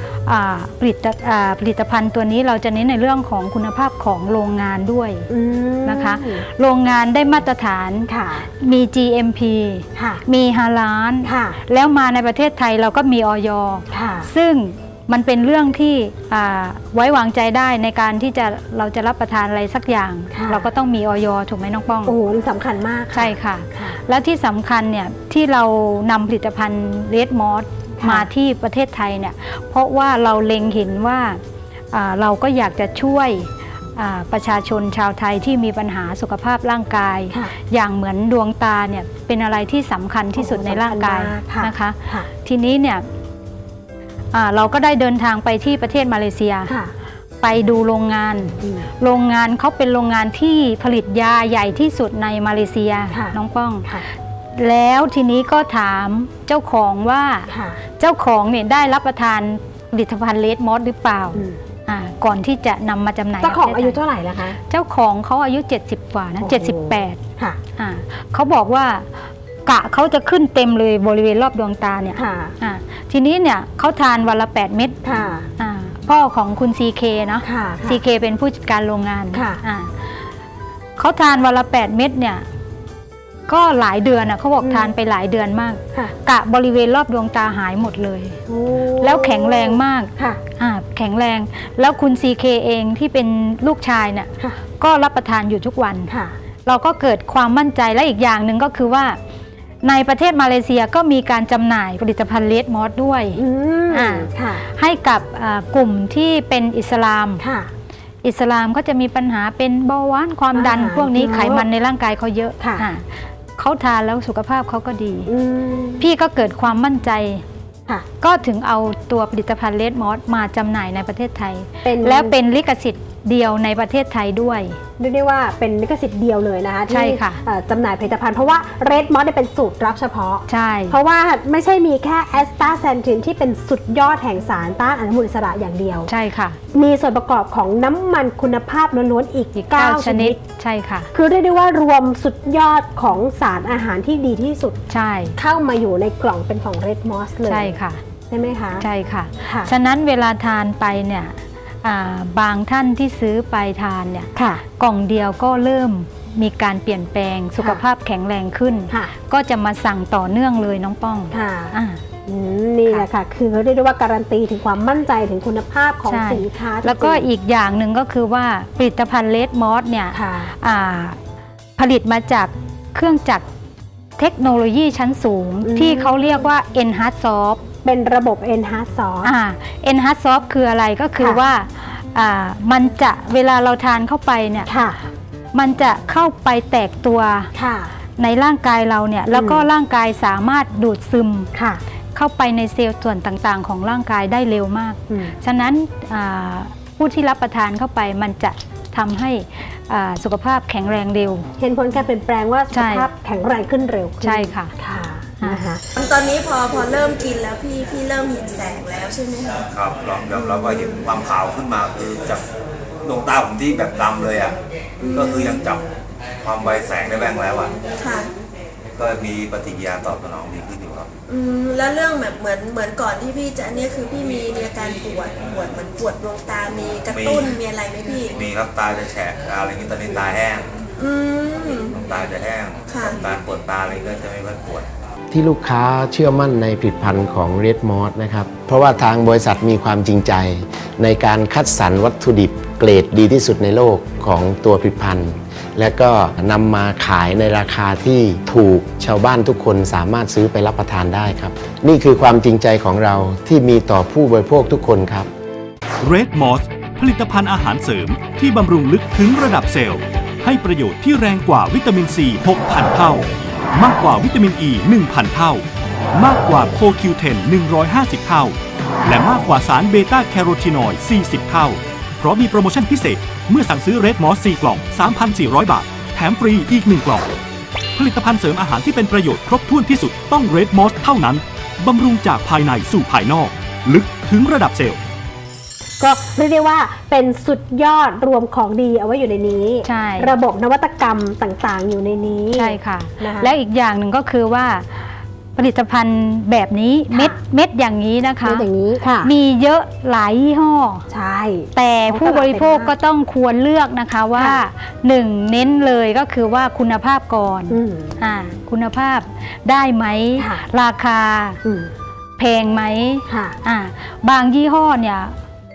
ผลิตอ่าผลิตภัณฑ์ตัวนี้เราจะเน้นในเรื่องของคุณภาพของโรงงานด้วยอืมนะคะ โรงงานได้มาตรฐานค่ะมี GMP ค่ะมีฮาลานค่ะแล้วมาในประเทศไทยเราก็มีออยค่ะซึ่งมันเป็นเรื่องที่อ่าไว้วางใจได้ในการที่จะเราจะรับประทานอะไรสักอย่างค่ะเราก็ต้องมีออยถูกไหมน้องป้องโอ้โหนี่สำคัญมากใช่ค่ะค่ะ และที่สำคัญเนี่ยที่เรานำผลิตภัณฑ์เรดมอสค่ะ มาที่ประเทศไทยเนี่ยเพราะว่าเราเล็งเห็นว่าอ่าเราก็อยากจะช่วยอ่าประชาชนชาวไทยที่มีปัญหาสุขภาพร่างกายค่ะอย่างเหมือนดวงตาเนี่ยเป็นอะไรที่สำคัญที่สุดโอ้โหในร่างกายสำคัญมากค่ะนะคะค่ะทีนี้เนี่ยอ่าเราก็ได้เดินทางไปที่ประเทศมาเลเซียค่ะไปดูโรงงานอืมโรงงานเขาเป็นโรงงานที่ผลิตยาใหญ่ที่สุดในมาเลเซียค่ะน้องป้องค่ะ แล้วทีนี้ก็ถามเจ้าของว่าค่ะเจ้าของเนี่ยได้รับประทานผลิตภัณฑ์เลดมอสหรือเปล่าอืมอ่าก่อนที่จะนำมาจำหน่ายเจ้าของในประอาเทยุศไทเท่าไหร่แล้วคะเจ้าของเขาอายุ 70 กว่านะโอ้โห78ค่ะอ่าเขาบอกว่ากะเขาจะขึ้นเต็มเลยบริเวณรอบดวงตาเนี่ยค่ะอ่าทีนี้เนี่ยเขาทานวันละ 8 เม็ดค่ะอ่าพ่อของคุณ CK เนาะค่ะ CK เป็นผู้จัดการโรงงานค่ะอ่าเขาทานวันละ 8 เม็ดเนี่ย ก็หลายเดือนอะเขาบอกอืมทานไปหลายเดือนมากค่ะกะบริเวณรอบดวงตาหายหมดเลย โอ้แล้วแข็งแรงมากค่ะ อ่าแข็งแรง แล้วคุณ CK เองที่เป็นลูกชายเนี่ยค่ะ ก็รับประทานอยู่ทุกวัน ค่ะ เราก็เกิดความมั่นใจและอีกอย่างหนึ่งก็คือว่า ในประเทศมาเลเซียก็มีการจำหน่ายผลิตภัณฑ์เลดมอสด้วย อืมอ่า ค่ะ ให้กับอ่ากลุ่มที่เป็นอิสลาม ค่ะ อิสลามก็จะมีปัญหาเป็นเบาหวานความดัน อ่าพวกนี้เยอะไขมันในร่างกายเขาเยอะค่ะ อ่า เขาทานแล้วสุขภาพเขาก็ดีอืมพี่ก็เกิดความมั่นใจค่ะก็ถึงเอาตัวผลิตภัณฑ์เลดมอสมาจำหน่ายในประเทศไทยเป็นแล้วเป็นลิขสิทธิ์ เดียวในประเทศไทยด้วย เรียกได้ว่าเป็นลิขสิทธิ์เดียวเลยนะคะที่ใช่ค่ะเอ่อจำหน่ายผลิตภัณฑ์เพราะว่าเรดมอสเป็นสูตรลับเฉพาะ ใช่ เพราะว่าไม่ใช่มีแค่แอสตาเซนทินที่เป็นสุดยอดแห่งสารต้านอนุมูลอิสระอย่างเดียว ใช่ค่ะ มีส่วนประกอบของน้ำมันคุณภาพล้วนๆอีกอีก9 9ชชนินิดดใช่ค่ะ คือเรียกได้ว่ารวมสุดยอดของสารอาหารที่ดีที่สุด ใช่ เข้ามาอยู่ในกล่องเป็นของเรดมอสเลย ใช่ค่ะ ใช่ไหมคะ ใช่ค่ะค่ะฉะนั้นเวลาทานไปเนี่ยอ่า บางท่านที่ซื้อไปทานเนี่ยค่ะกล่องเดียวก็เริ่มมีการเปลี่ยนแปลงสุขภาพแข็งแรงขึ้นค่ะก็จะมาสั่งต่อเนื่องเลยน้องป้องค่ะอ่าอืมนี่แหละค่ะ คือเขาเรียกได้ว่าการันตีถึงความมั่นใจถึงคุณภาพของใช่สินค้าจริงๆแล้วก็อีกอย่างหนึ่งก็คือว่าผลิตภัณฑ์เลดมอสเนี่ยค่ะอ่าผลิตมาจากเครื่องจักรเทคโนโลยีชั้นสูงอืมที่เขาเรียกว่า Enhance Soft เป็นระบบ Enhance Sauce อ่า Enhance Soft คืออะไรก็คือค่ะว่าอ่ามันจะเวลาเราทานเข้าไปเนี่ยค่ะ มันจะเข้าไปแตกตัวค่ะ ในร่างกายเราเนี่ยแล้วก็ร่างกายสามารถดูดซึมค่ะ เข้าไปในเซลล์ส่วนต่างๆ ของร่างกายได้เร็วมาก อืม ฉะนั้นอ่าผู้ที่รับประทานเข้าไปมันจะทำให้อ่าสุขภาพแข็งแรงเร็ว เห็นผลการเปลี่ยนแปลงว่าสุใช่ขภาพแข็งแรงขึ้นเร็วขึ้นใช่ค่ะ ค่ะ นะคะตอนนี้พอพอเริ่มกินแล้วพี่พี่เริ่มเห็นแสงแล้วใช่ไหมคะครับเราเราเราก็เห็นความขาวขึ้นมาคือจากดวงตาผมที่แบบดำเลยอะก็คือยังจับความไวแสงได้แบ่งแล้วอะค่ะก็มีปฏิกิริยาตอบสนองดีขึ้นอยู่ครับ อืมแล้วเรื่องแบบเหมือนเหมือนก่อนที่พี่จะอันเนี้ยคือพี่มีมีอาการปวดปวดเหมือนปวดดวงตา มีกระตุ้นมีมีอะไรไหมพี่ มีครับตาจะแฉะตาอะไรอย่างนี้ตอนนี้ตาแห้ง อืมดวงตาจะแห้งค่ะตาปวดตาอะไรก็จะไม่ค่อยปวด ที่ลูกค้าเชื่อมั่นในผลิตภัณฑ์ของ Red m o s นะครับ เพราะว่าทางบริษัทมีความจริงใจ ในการคัดสรรวัตถุดิบเกรดดีที่สุดในโลกของตัวผลิตภัณฑ์ และก็นำมาขายในราคาที่ถูกชาวบ้านทุกคนสามารถซื้อไปรับประทานได้ครับ นี่คือความจริงใจของเราที่มีต่อผู้บริโภคทุกคนครับ Red m o s ผลิตภัณฑ์อาหารเสริมที่บำรุงลึกถึงระดับเซลล์ ให้ประโยชน์ที่แรงกว่าวิตามินซี 6,000 เท่า มากกว่าวิตามินอ e ี1,000 เท่า มากกว่าโคคิวเทน150 เท่า และมากกว่าสารเบต้าแคโรทีนอยด์40 เท่า เพราะมีโปรโมชั่นพิเศษ เมื่อสั่งซื้อ Red Moss 4กล่อง 3,400 บาท แถมฟรีอีก 1 กล่อง ผลิตภัณฑ์เสริมอาหารที่เป็นประโยชน์ครบถ้วนที่สุดต้อง Red Moss เท่านั้นบำรุงจากภายในสู่ภายนอก ลึกถึงระดับเซลล์ ก็เรียกได้ว่าเป็นสุดยอดรวมของดีเอาไว้อยู่ในนี้ ใช่ ระบบนวัตกรรมต่างๆ อยู่ในนี้ใช่ค่ะ นะคะและอีกอย่างหนึ่งก็คือว่าผลิตภัณฑ์แบบนี้เม็ดเม็ดอย่างนี้นะคะ เป็นอย่างนี้ค่ะมีเยอะหลายยี่ห้อ ใช่ แต่ผู้บริโภคก็ต้องควรเลือกนะคะว่าค่ะ หนึ่งเน้นเลยก็คือว่าคุณภาพก่อนอืม อ่าคุณภาพได้ไหม ค่ะ ราคาอืมแพงไหมค่ะ อ่าบางยี่ห้อเนี่ย